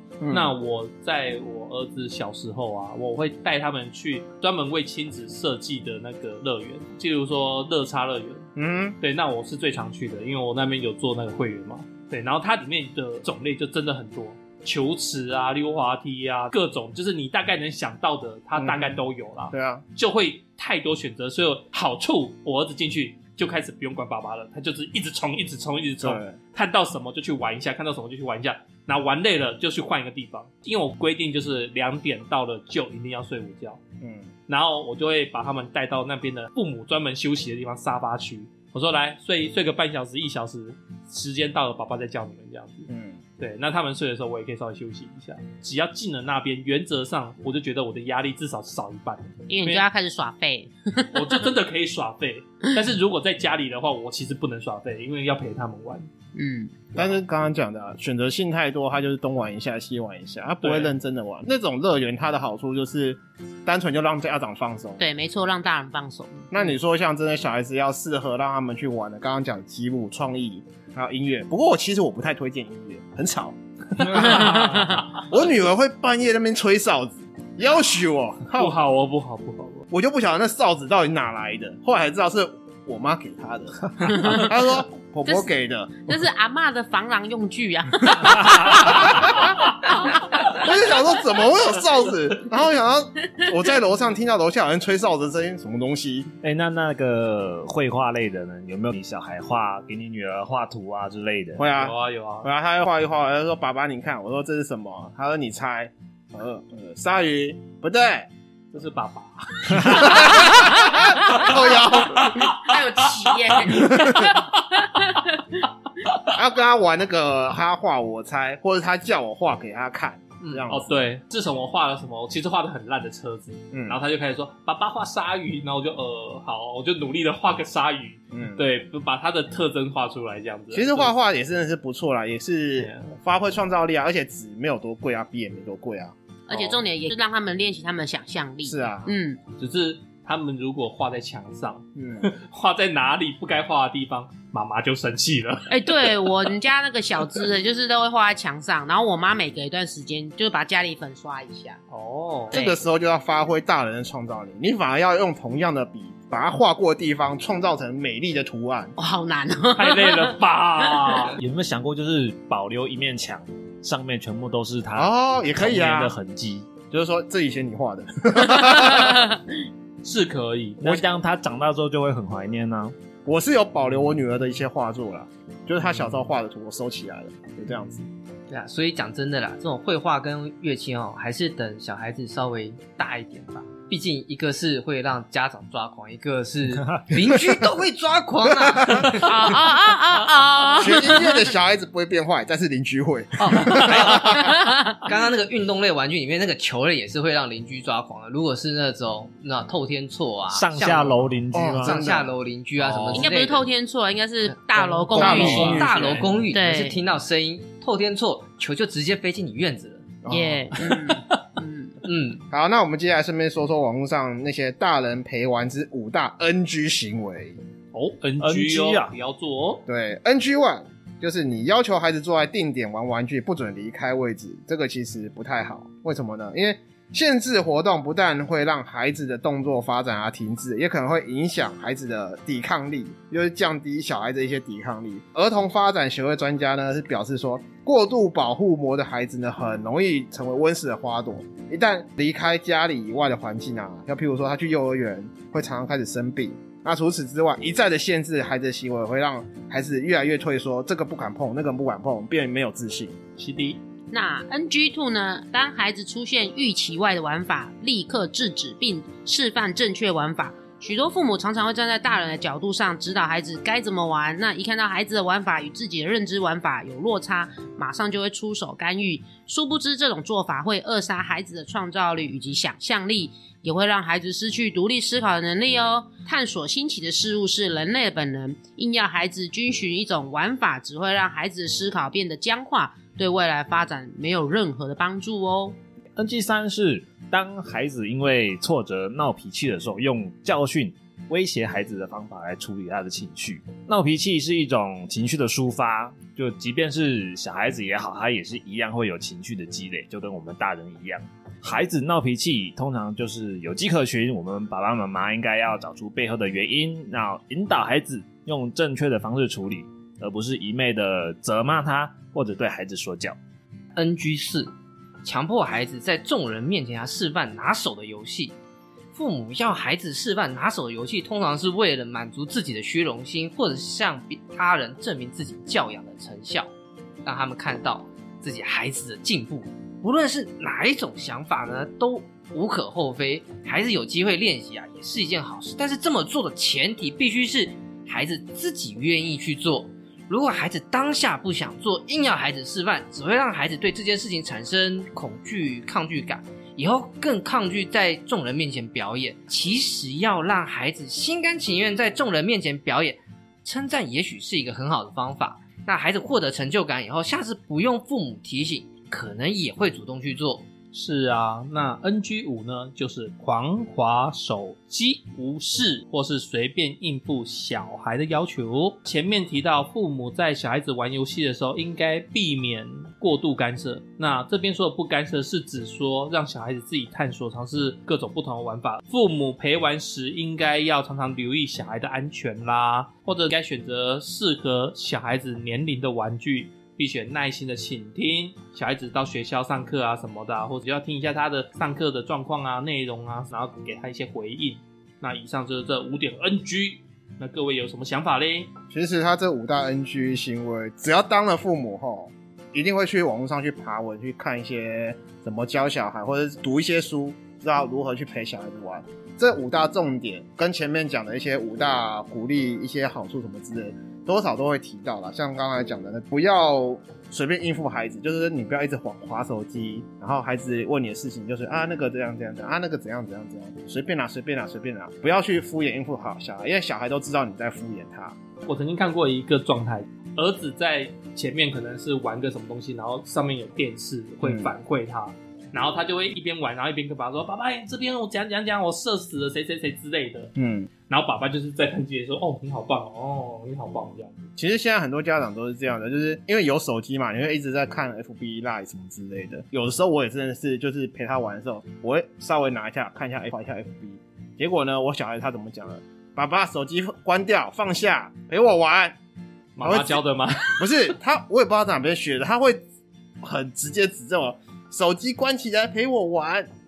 那我在我儿子小时候啊，我会带他们去专门为亲子设计的那个乐园，譬如说乐叉乐园。嗯，对，那我是最常去的，因为我那边有做那个会员嘛。对，然后它里面的种类就真的很多，球池啊、溜滑梯啊，各种就是你大概能想到的，它大概都有啦，对啊，就会太多选择。所以好处，我儿子进去就开始不用管爸爸了，他就是一直冲，一直冲，一直冲。对，看到什么就去玩一下，看到什么就去玩一下，然后玩累了就去换一个地方。因为我规定就是两点到了就一定要睡午觉，嗯，然后我就会把他们带到那边的父母专门休息的地方沙发区。我说来睡睡个半小时一小时，时间到了，爸爸再叫你们这样子。嗯，对，那他们睡的时候我也可以稍微休息一下。只要进了那边，原则上我就觉得我的压力至少少一半，因为你就要开始耍废，我就真的可以耍废。但是如果在家里的话，我其实不能耍废，因为要陪他们 玩。嗯，但是刚刚讲的啊选择性太多，他就是东玩一下西玩一下，他不会对认真的玩。那种乐园它的好处就是单纯就让家长放松。对，没错，让大人放手。那你说像真的小孩子要适合让他们去玩的，刚刚讲吉姆创意还有音乐，不过我其实我不太推荐音乐，很吵。啊我女儿会半夜那边吹哨子，要许 我，不靠好哦，不好，不好哦。我就不晓得那哨子到底哪来的，后来才知道是我妈给她的。她说婆婆给的，这是阿嬷的防狼用具啊， 我就想说怎么会有哨子，然后想到我在楼上听到楼下有人吹哨子的声音，什么东西？哎、那那个绘画类的呢？有没有你小孩画给你女儿画图啊之类的？会啊有，啊，有啊。然后她又画一画，她说爸爸你看，我说这是什么？她说你猜，我说呃鲨鱼不对，这是爸爸，后腰，还有旗 耶、然后跟她玩那个她画我猜，或者她叫我画给她看，这样哦，对，自从我画了什么，其实画的很烂的车子，嗯然后他就开始说爸爸画鲨鱼，然后我就呃好，我就努力的画个鲨鱼，嗯。对，就把它的特征画出来这样子。其实画画也真的是不错啦，也是 Yeah 发挥创造力啊，而且纸没有多贵啊，笔也没多贵啊。而且重点也是让他们练习他们的想象力。是啊，嗯，只是他们如果画在墙上，嗯，画在哪里不该画的地方，妈妈就生气了。哎、对 我们家那个小只的，就是都会画在墙上，然后我妈每隔一段时间就把家里粉刷一下。哦 这个时候就要发挥大人的创造力，你反而要用同样的笔，把它画过的地方创造成美丽的图案。哇，好 难哦、哎太累了吧？有没有想过，就是保留一面墙，上面全部都是他哦，也可以童年啊的，痕迹？就是说这以前你画的， 是可以，那这样他长大之后就会很怀念呢、啊我是有保留我女儿的一些画作啦，就是她小时候画的图，我收起来了，就这样嗯子。对啊，所以讲真的啦，这种绘画跟乐器哦，还是等小孩子稍微大一点吧。毕竟一个是会让家长抓狂，一个是邻居都会抓狂啊。啊啊啊啊啊！学音乐的小孩子不会变坏，但是邻居 会。哦，还有刚刚那个运动类玩具里面那个球类也是会让邻居抓狂的。如果是那种那透天错啊，上下像楼邻居哦吗？上下楼邻居啊哦什么之应类该的，嗯不是透天错，应该是大楼公大楼寓公寓大楼公寓，对你是听到声音，透天错，球就直接飞进你院子了。耶。嗯嗯，嗯，哦好，那我们接下来顺便说说网络上那些大人陪玩之五大 NG 行为。哦，NG 哦 NG 啊不要做哦。对，NG one 就是你要求孩子坐在定点玩玩具，不准离开位置，这个其实不太好。为什么呢？因为限制活动不但会让孩子的动作发展啊停滞，也可能会影响孩子的抵抗力，就是降低小孩的一些抵抗力。儿童发展协会专家呢是表示说，过度保护膜的孩子呢，很容易成为温室的花朵。一旦离开家里以外的环境啊，要譬如说他去幼儿园，会常常开始生病。那除此之外，一再的限制孩子的行为，会让孩子越来越退缩，这个不敢碰，那个不敢碰，变得没有自信。 C D 那 NG two 呢？当孩子出现预期外的玩法，立刻制止并示范正确玩法。许多父母常常会站在大人的角度上指导孩子该怎么玩，那一看到孩子的玩法与自己的认知玩法有落差，马上就会出手干预。殊不知，这种做法会扼杀孩子的创造力以及想象力，也会让孩子失去独立思考的能力哦。探索新奇的事物是人类的本能，硬要孩子遵循一种玩法，只会让孩子的思考变得僵化，对未来发展没有任何的帮助哦。 NG 三是当孩子因为挫折闹脾气的时候，用教训、威胁孩子的方法来处理他的情绪。闹脾气是一种情绪的抒发，就即便是小孩子也好，他也是一样会有情绪的积累，就跟我们大人一样。孩子闹脾气通常就是有迹可循，我们爸爸妈妈应该要找出背后的原因，那引导孩子用正确的方式处理，而不是一昧的责骂他或者对孩子说教。 NG 四，强迫孩子在众人面前他啊示范拿手的游戏。父母要孩子示范拿手的游戏，通常是为了满足自己的虚荣心，或者是向别他人证明自己教养的成效，让他们看到自己孩子的进步。无论是哪一种想法呢，都无可厚非。孩子有机会练习啊，也是一件好事。但是这么做的前提必须是孩子自己愿意去做，如果孩子当下不想做，硬要孩子示范，只会让孩子对这件事情产生恐惧、抗拒感，以后更抗拒在众人面前表演。其实要让孩子心甘情愿在众人面前表演，称赞也许是一个很好的方法。那孩子获得成就感以后，下次不用父母提醒，可能也会主动去做。是啊，那 NG 五呢，就是狂滑手机、无视或是随便应付小孩的要求。前面提到，父母在小孩子玩游戏的时候，应该避免过度干涉。那这边说的不干涉，是指说让小孩子自己探索、尝试各种不同的玩法。父母陪玩时，应该要常常留意小孩的安全啦，或者该选择适合小孩子年龄的玩具，必须耐心的倾听小孩子到学校上课啊什么的啊、或者要听一下他的上课的状况啊、内容啊，然后给他一些回应。那以上就是这五点 NG。那各位有什么想法嘞？其实他这五大 NG 行为，只要当了父母后，一定会去网络上去爬文，去看一些怎么教小孩，或者是读一些书，知道如何去陪小孩子玩。这五大重点跟前面讲的一些五大鼓励、一些好处什么之类，多少都会提到啦。像刚才讲的，不要随便应付孩子，就是你不要一直划划手机，然后孩子问你的事情就是啊那个怎样怎样怎样啊那个怎样怎样怎样，随便啦随便啦随便啦，不要去敷衍应付好小孩，因为小孩都知道你在敷衍他。我曾经看过一个状态，儿子在前面可能是玩个什么东西，然后上面有电视会反馈他，然后他就会一边玩，然后一边跟爸爸说：“爸爸，这边我讲讲讲，我射死了谁谁谁之类的。嗯，”然后爸爸就是在看自己说：“哦，你好棒哦，哦你好棒这样。其实现在很多家长都是这样的，就是因为有手机嘛，你会一直在看 FB Live 什么之类的。有的时候我也真的是，就是陪他玩的时候，我会稍微拿一下看一下 F 一下 FB，结果呢，我小孩他怎么讲了？爸爸，手机关掉，放下，陪我玩。”妈妈教的吗？ 不是他，我也不知道哪边学的，他会很直接指正我，手机关起来陪我 玩，